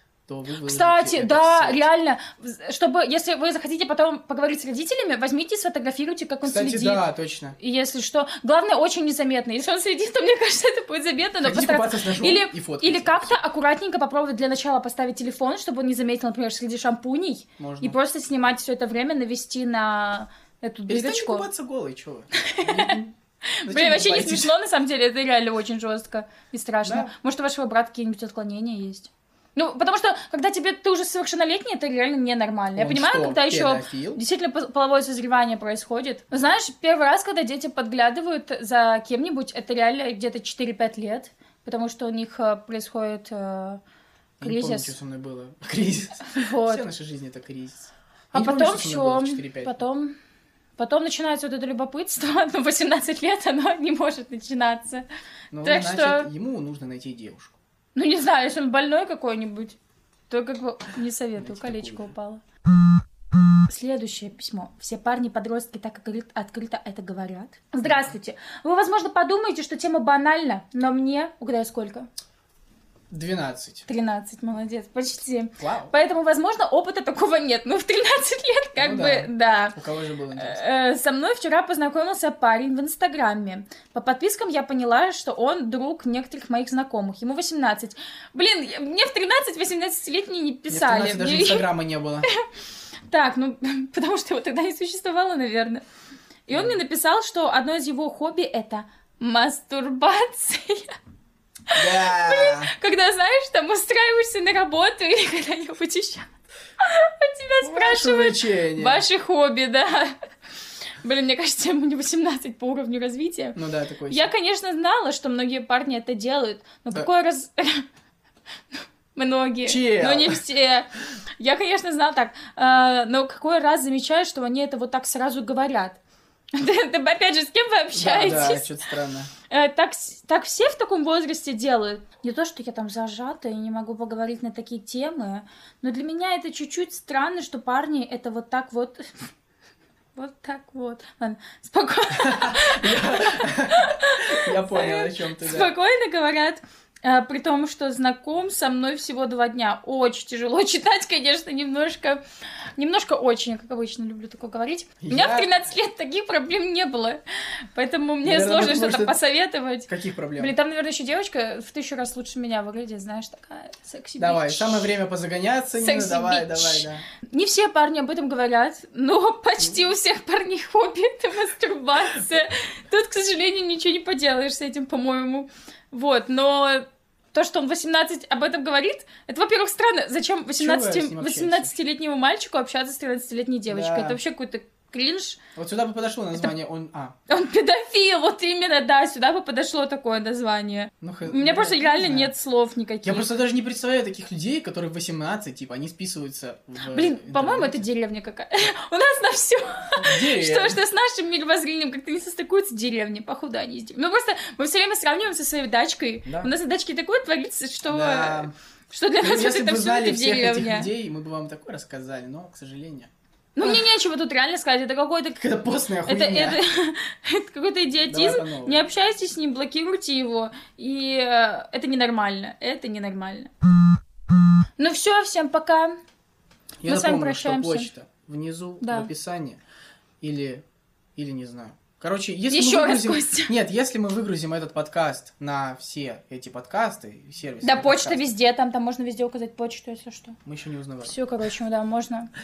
то вы выложите Кстати, это да, в сеть. реально, в- чтобы, если вы захотите потом поговорить с родителями, возьмите и сфотографируйте, как он Кстати, следит. да, точно. И Если что, главное, очень незаметно. Если он следит, то мне кажется, это будет заметно, но Хотите Ну, купаться постараться... с ножом Или, и фоткать. или как-то аккуратненько попробовать для начала поставить телефон, чтобы он не заметил, например, среди шампуней, Можно. и просто снимать все это время, навести на эту Перестаньте дырочку. купаться голый, чё вы. Зачем Блин, вообще не купаетесь? смешно, на самом деле, это реально очень жестко и страшно. Да. Может, у вашего брата какие-нибудь отклонения есть? Ну, потому что, когда тебе ты уже совершеннолетний, это реально ненормально. Я Он понимаю, что, когда еще педофил? Действительно, пол- половое созревание происходит. Знаешь, первый раз, когда дети подглядывают за кем-нибудь, это реально где-то 4-5 лет, потому что у них э, происходит э, Я не помню, кризис. что со мной было. Кризис. вот. Вся наша жизнь это кризис. А Я не помню, потом что со мной было в всё, 4-5. Потом, потом начинается вот это любопытство, но 18 лет оно не может начинаться. Ну, так значит, что- ему нужно найти девушку. Ну, не знаю, если он больной какой-нибудь, то как бы не советую, Знаете, колечко такую же. упало. Следующее письмо. Все парни-подростки так откры- открыто это говорят. Здравствуйте. Вы, возможно, подумаете, что тема банальна, но мне... Угадай, сколько? 12. 13, молодец, почти. Вау. Поэтому, возможно, опыта такого нет. Ну, в 13 лет как Ну бы, да. У кого же было интересно? Э, Со мной вчера познакомился парень в Инстаграме. По подпискам я поняла, что он друг некоторых моих знакомых. Ему 18. Блин, я- мне в 13-18-летние не Мне в писали. 13 даже Мне- инстаграма не было. Так, ну, потому что его тогда не существовало, наверное. И он мне написал, что одно из его хобби — это мастурбация. Да. Когда, знаешь, там устраиваешься на работу или когда-нибудь еще. У тебя Ваше спрашивают, увлечение. Ваши хобби, да. Блин, мне кажется, ему не 18 по уровню развития. Ну да, такой. Я, конечно, знала, что многие парни это делают, но Да. какой раз... Многие, Чел. но не все. Я, конечно, знала так, э, но какой раз замечаю, что они это вот так сразу говорят. Ты, ты, опять же, с кем вы Да, да, общаетесь? что-то странно. Э, так, с- так все в таком возрасте делают. Не то, что я там зажата и не могу поговорить на такие темы, но для меня это чуть-чуть странно, что парни это вот так вот... Вот так вот. Ладно, спокойно, Я понял, о чем ты, да. спокойно говорят. э, При том, что знаком со мной всего два дня. Очень тяжело читать, конечно, немножко. Немножко очень, как обычно, люблю такое говорить. У меня Я- в 13 лет таких проблем не было. Поэтому мне Наверное, сложно потому что-то что- посоветовать. Каких Блин, проблем? там, наверное, еще девочка в тысячу раз лучше меня выглядит, знаешь, такая секси Давай, бич. самое время позагоняться, Нина, Секси давай, бич. давай, да. Не все парни об этом говорят, но почти у всех парней хобби — это мастурбация. Тут, к сожалению, ничего не поделаешь с этим, по-моему. Вот, но то, что он 18 об этом говорит, это, во-первых, странно. Зачем вы с ним 18 общаетесь? 18-летнему мальчику общаться с 13-летней девочкой? Да. Это вообще какой-то кринж. Вот сюда бы подошло название он... А, Он педофил, вот именно, да, сюда бы подошло такое название. ну У меня просто реально нет нет слов никаких. Я просто даже не представляю таких людей, которые в 18, типа, они списываются в... э, Блин, по-моему, это деревня какая. У нас на все, Где? что, что с нашим мировоззрением как-то не состыкуется деревня, походу они здесь. Ну просто мы все время сравниваем со своей дачкой. Да. У нас на дачке такое творится, что, Да. Ну, что для нас вот Если бы это вы все знали это всех этих деревня. людей, мы бы вам такое рассказали, но, к сожалению. Ну мне нечего тут реально сказать, это какой-то... Какая-то постная Это, хуйня. это, это какой-то Давай идиотизм. по новой. Не общайтесь с ним, блокируйте его. И э, это ненормально. Это ненормально. Ну все, всем пока. Я Мы с вами напомню, что прощаемся. почта внизу Да. в описании или или не знаю. Короче, если мы Еще раз, выгрузим- Костя. Нет, если мы выгрузим этот подкаст на все эти подкасты, сервисы. Да, для почта подкастов, везде, там, там можно везде указать почту, если что. Мы еще не узнавали. Все, короче, да, можно.